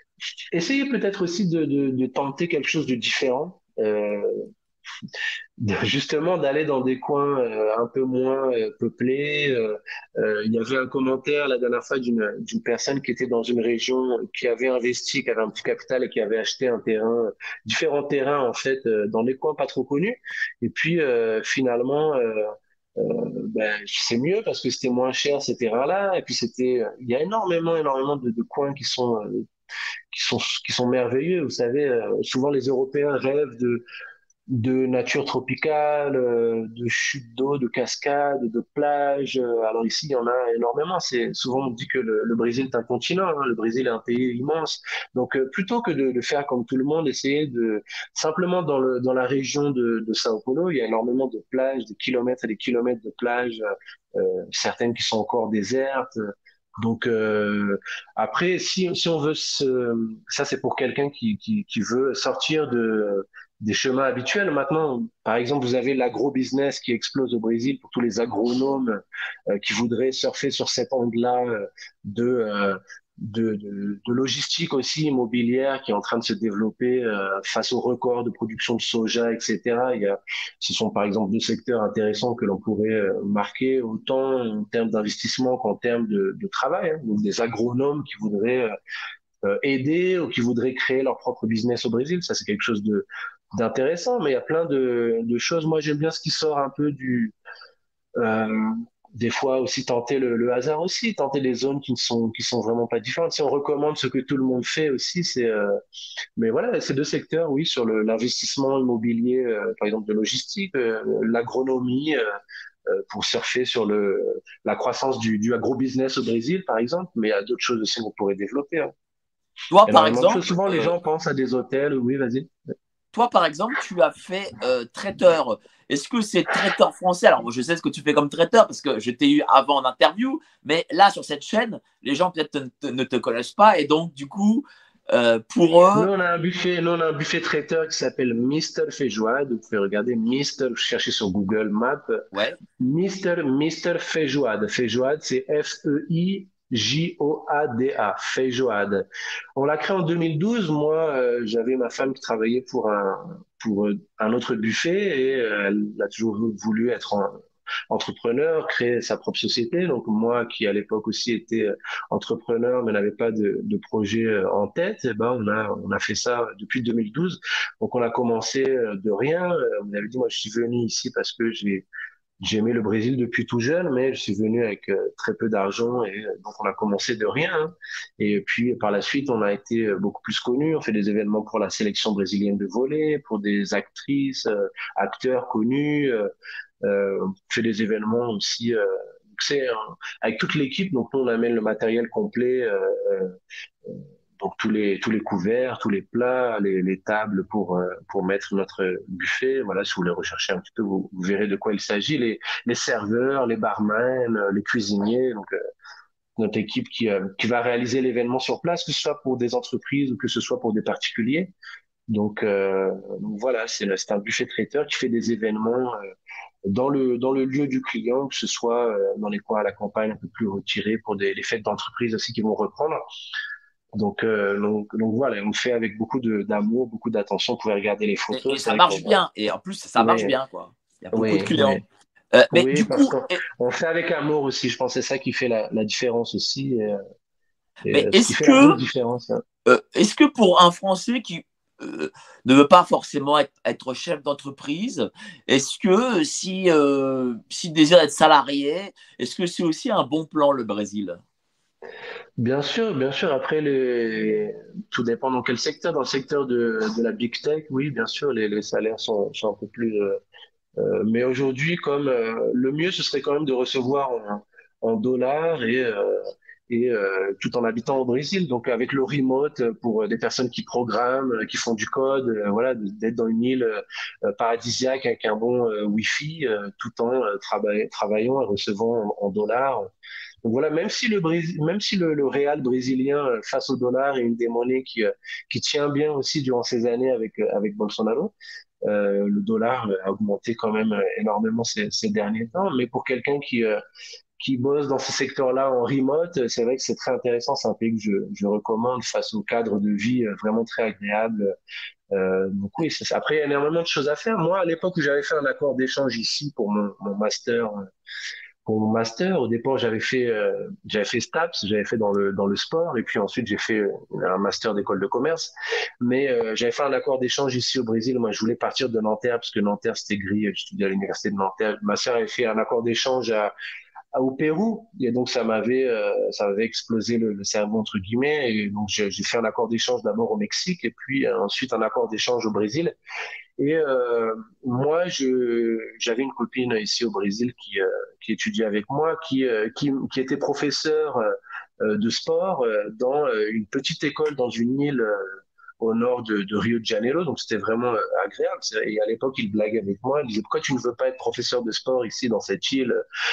essayez peut-être aussi de, de, de, tenter quelque chose de différent. Euh, justement d'aller dans des coins euh, un peu moins euh, peuplés. il y avait un commentaire la dernière fois d'une personne qui était dans une région qui avait investi, qui avait un petit capital et qui avait acheté un terrain, différents terrains en fait dans des coins pas trop connus. Et puis finalement euh, ben, c'est mieux parce que c'était moins cher ces terrains-là. Et puis c'était, il y a énormément, énormément de, de coins qui sont, euh, qui sont, qui sont merveilleux. Vous savez, euh, souvent les Européens rêvent de, de nature tropicale, euh, de chutes d'eau, de cascades, de plages. Alors ici, il y en a énormément. C'est souvent on dit que le, le Brésil est un continent. Hein. Le Brésil est un pays immense. Donc euh, plutôt que de, de, faire comme tout le monde, essayer de simplement dans le dans la région de, de Sao Paulo, il y a énormément de plages, des kilomètres et des kilomètres de plages, euh, certaines qui sont encore désertes. Donc euh, après, si, si on veut, ça c'est pour quelqu'un qui, qui, qui veut sortir de des chemins habituels. Maintenant, par exemple, vous avez l'agro-business qui explose au Brésil pour tous les agronomes euh, qui voudraient surfer sur cet angle-là euh, de, euh, de, de, de, logistique aussi immobilière qui est en train de se développer euh, face au record de production de soja, etc. Il y a, ce sont par exemple deux secteurs intéressants que l'on pourrait euh, marquer autant en termes d'investissement qu'en termes de, de travail. Hein. Donc des agronomes qui voudraient aider ou qui voudraient créer leur propre business au Brésil. Ça, c'est quelque chose de d'intéressant, mais il y a plein de, de choses. Moi, j'aime bien ce qui sort un peu du euh, des fois aussi tenter le, le, hasard aussi, tenter des zones qui ne sont qui sont vraiment pas différentes. Si on recommande ce que tout le monde fait aussi, c'est euh, mais voilà, ces deux secteurs, oui, sur l'investissement immobilier, euh, par exemple de logistique, euh, l'agronomie. pour surfer sur le, la croissance du, du agro-business au Brésil, par exemple, mais il y a d'autres choses aussi qu'on pourrait développer. Hein. Toi, par exemple. Souvent, les gens pensent à des hôtels. Oui, vas-y. Toi, par exemple, tu as fait traiteur. Est-ce que c'est traiteur français? Alors, je sais ce que tu fais comme traiteur parce que je t'ai eu avant en interview, mais là, sur cette chaîne, les gens peut-être ne te connaissent pas et donc, du coup, euh, pour eux. Nous, on a un buffet, nous, on a un buffet traiteur qui s'appelle Mister Feijoade. Vous pouvez regarder Mister, chercher sur Google Maps. Ouais. Mister, Mister Feijoade. Feijoade, c'est F-E-I J-O-A-D-A. On l'a créé en 2012. Moi, euh, j'avais ma femme qui travaillait pour un, un autre buffet et euh, elle a toujours voulu être entrepreneur, créer sa propre société. Donc moi, qui à l'époque aussi était euh, entrepreneur, mais n'avait pas de, de, projet en tête, eh ben on a on a fait ça depuis 2012. Donc on a commencé de rien. On avait dit moi je suis venu ici parce que j'ai j'ai aimé le Brésil depuis tout jeune, mais je suis venu avec euh, très peu d'argent et euh, donc on a commencé de rien. Hein. Et puis par la suite, on a été euh, beaucoup plus connus. On fait des événements pour la sélection brésilienne de volley, pour des actrices, acteurs connus. on fait des événements aussi. c'est avec toute l'équipe. Donc on amène le matériel complet donc tous les tous les couverts, tous les plats, les, les tables pour euh, pour mettre notre buffet. Voilà, si vous voulez rechercher un petit peu, vous, verrez de quoi il s'agit. Les les serveurs, les barmen, les cuisiniers. Donc euh, notre équipe qui euh, qui va réaliser l'événement sur place, que ce soit pour des entreprises ou que ce soit pour des particuliers. Donc, donc voilà, c'est un buffet traiteur qui fait des événements dans le dans le lieu du client, que ce soit dans les coins à la campagne un peu plus retirés pour des les fêtes d'entreprise aussi qui vont reprendre. Donc, euh, donc, donc, voilà, on fait avec beaucoup d'amour, beaucoup d'attention. Vous pouvez regarder les photos. Et, ça marche bien. Et en plus, ça marche bien. Quoi. Il y a beaucoup de clients. Euh, mais du coup, on, fait avec amour aussi. Je pense que c'est ça qui fait la, la différence aussi. Et, mais est-ce que, hein. euh, est-ce que pour un Français qui euh, ne veut pas forcément être, être chef d'entreprise, est-ce que si euh, s'il désire être salarié, est-ce que c'est aussi un bon plan le Brésil? Bien sûr, bien sûr. Après, tout dépend dans quel secteur. Dans le secteur de, la big tech, oui, bien sûr, les, salaires sont, un peu plus. Euh, euh mais aujourd'hui, comme euh, le mieux, ce serait quand même de recevoir en, dollars et tout en habitant au Brésil. Donc avec le remote pour des personnes qui programment, qui font du code, voilà, d'être dans une île paradisiaque avec un bon Wi-Fi, tout en travaillant et recevant en dollars. Donc voilà, même si le même si le, le Real brésilien euh, face au dollar est une des monnaies qui euh, qui tient bien aussi durant ces années avec euh, avec Bolsonaro, le dollar a augmenté quand même énormément ces, derniers temps. Mais pour quelqu'un qui qui bosse dans ce secteur-là en remote, c'est vrai que c'est très intéressant. C'est un pays que je, je recommande face au cadre de vie vraiment très agréable. Euh, donc après il y a énormément de choses à faire. Moi, à l'époque où j'avais fait un accord d'échange ici pour mon, mon master pour mon master, au départ, j'avais fait, euh, j'avais fait STAPS, j'avais fait dans le dans le sport, et puis ensuite j'ai fait euh, un master d'école de commerce. Mais euh, j'avais fait un accord d'échange ici au Brésil. Moi, je voulais partir de Nanterre parce que Nanterre c'était gris. J'étudiais à l'université de Nanterre. Ma sœur avait fait un accord d'échange à, au Pérou, et donc ça m'avait ça avait explosé le, le, cerveau entre guillemets. Et donc j'ai fait un accord d'échange d'abord au Mexique, et puis ensuite un accord d'échange au Brésil. Et euh, moi, je j'avais une copine ici au Brésil qui euh, qui étudiait avec moi, qui euh, qui, qui était professeur de sport dans une petite école dans une île au nord de, de, Rio de Janeiro, donc c'était vraiment agréable. Et à l'époque, il blaguait avec moi, il disait pourquoi tu ne veux pas être professeur de sport ici dans cette île?